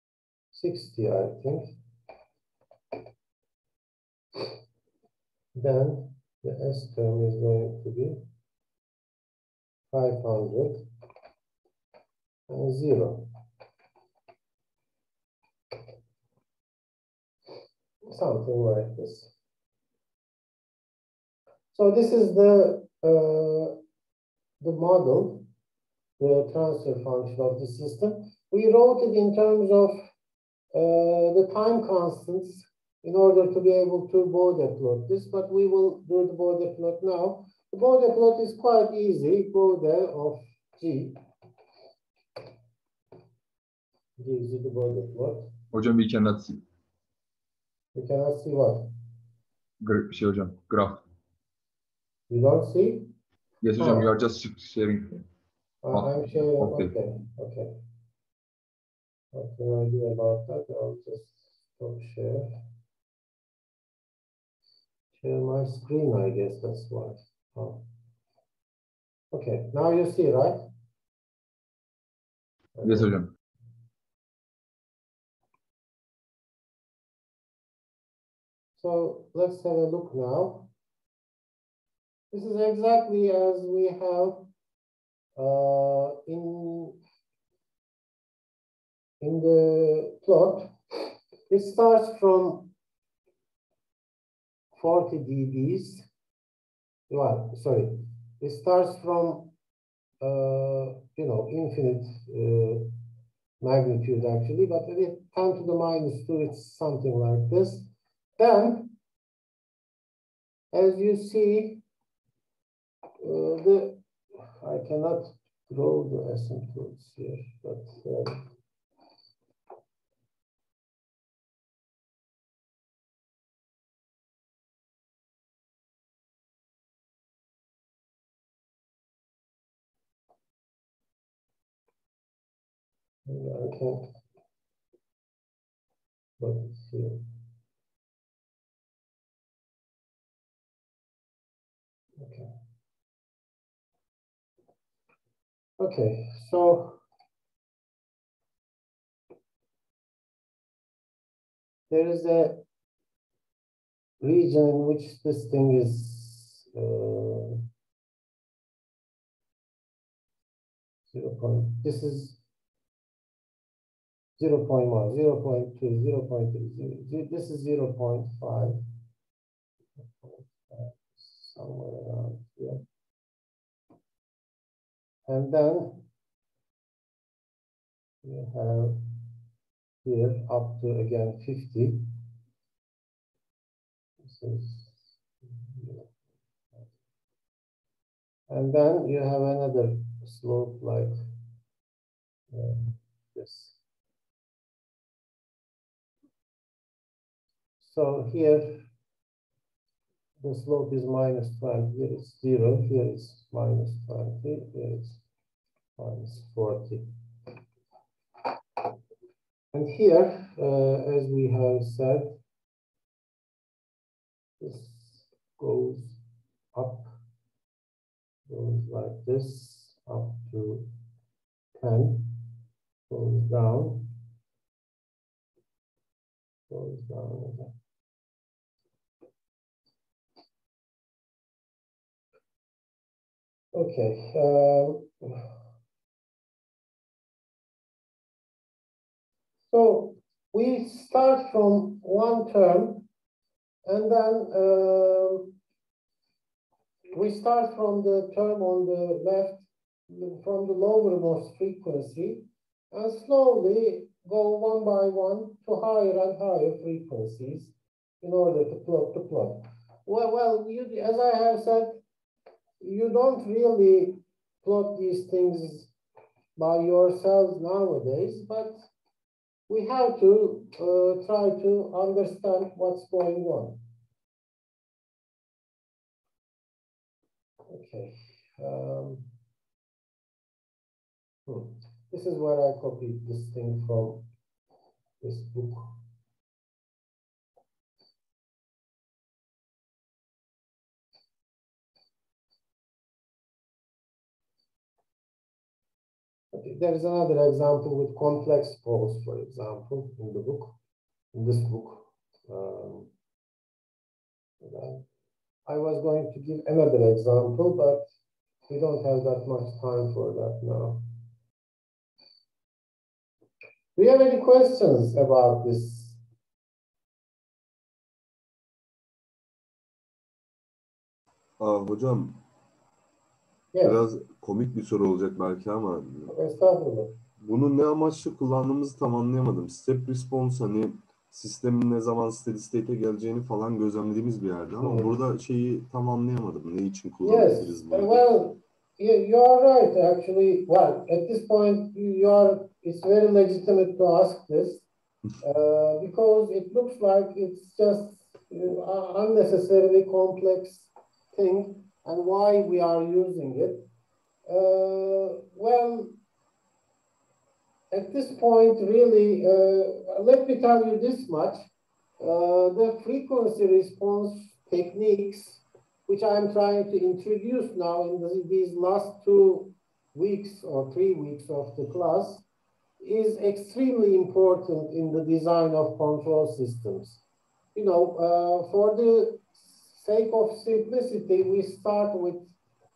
60, I think. Then the S term is going to be 500 and 0. Something like this. So this is the uh, the model, the transfer function of the system. We wrote it in terms of uh, the time constants in order to be able to Bode plot this, but we will do the Bode plot now. The Bode plot is quite easy. Bode of G gives you the Bode plot. Hocam we cannot see. We cannot see what? Gra- şey hocam, graph. You don't see? Yes hocam, Oh. you are just sharing. Uh, I'm sharing. okay. Okay, okay. What can I do about that? I'll just stop share. Share my screen, I guess that's why. Oh. Okay, now you see, right? Yes Okay. hocam. So let's have a look now. This is exactly as we have uh, in in the plot. It starts from 40 dBs. Well, sorry, it starts from uh, you know infinite uh, magnitude actually, but with 10 to the minus 2, it's something like this. Then, as you see, the I cannot draw the asymptotes here, but uh, I can. Let's see. Okay, so there is a region in which this thing is uh, zero point. This is 0 0.1, 0 0.2, 0 0.3, this is 0 0.5, somewhere around here. And then we have here up to again 50. This is and then you have another slope like uh, this. So here the slope is minus 20, here is 0, here is minus 20, here is minus 40. And here, uh, as we have said, this goes up, goes like this, up to 10, goes down, goes down again. Okay. Um, so we start from one term and then uh, we start from the term on the left from the lowermost frequency and slowly go one by one to higher and higher frequencies in order to plot the plot. Well, well you, as I have said, you don't really plot these things by yourselves nowadays, but we have to uh, try to understand what's going on. Okay. Um, hmm. This is where I copied this thing from this book. There is another example with complex poles, for example, in the book, in this book. Um, I was going to give another example, but we don't have that much time for that now. Do you have any questions about this? Aa, hocam Yes. biraz komik bir soru olacak belki ama Estağfurullah. bunu ne amaçla kullandığımızı tam anlayamadım. Step response hani sistemin ne zaman steady state'e geleceğini falan gözlemlediğimiz bir yerde ama Evet. burada şeyi tam anlayamadım. Ne için Yes, kullanabiliriz uh, bunu? well, you, are right, actually. Well, at this point, you, you are, it's very legitimate to ask this uh, because it looks like it's just uh, unnecessarily complex thing and why we are using it. Uh, well, at this point, really, uh, let me tell you this much. Uh, the frequency response techniques, which I'm trying to introduce now in the, these last two weeks or three weeks of the class, is extremely important in the design of control systems. You know, uh, for the sake of simplicity, we start with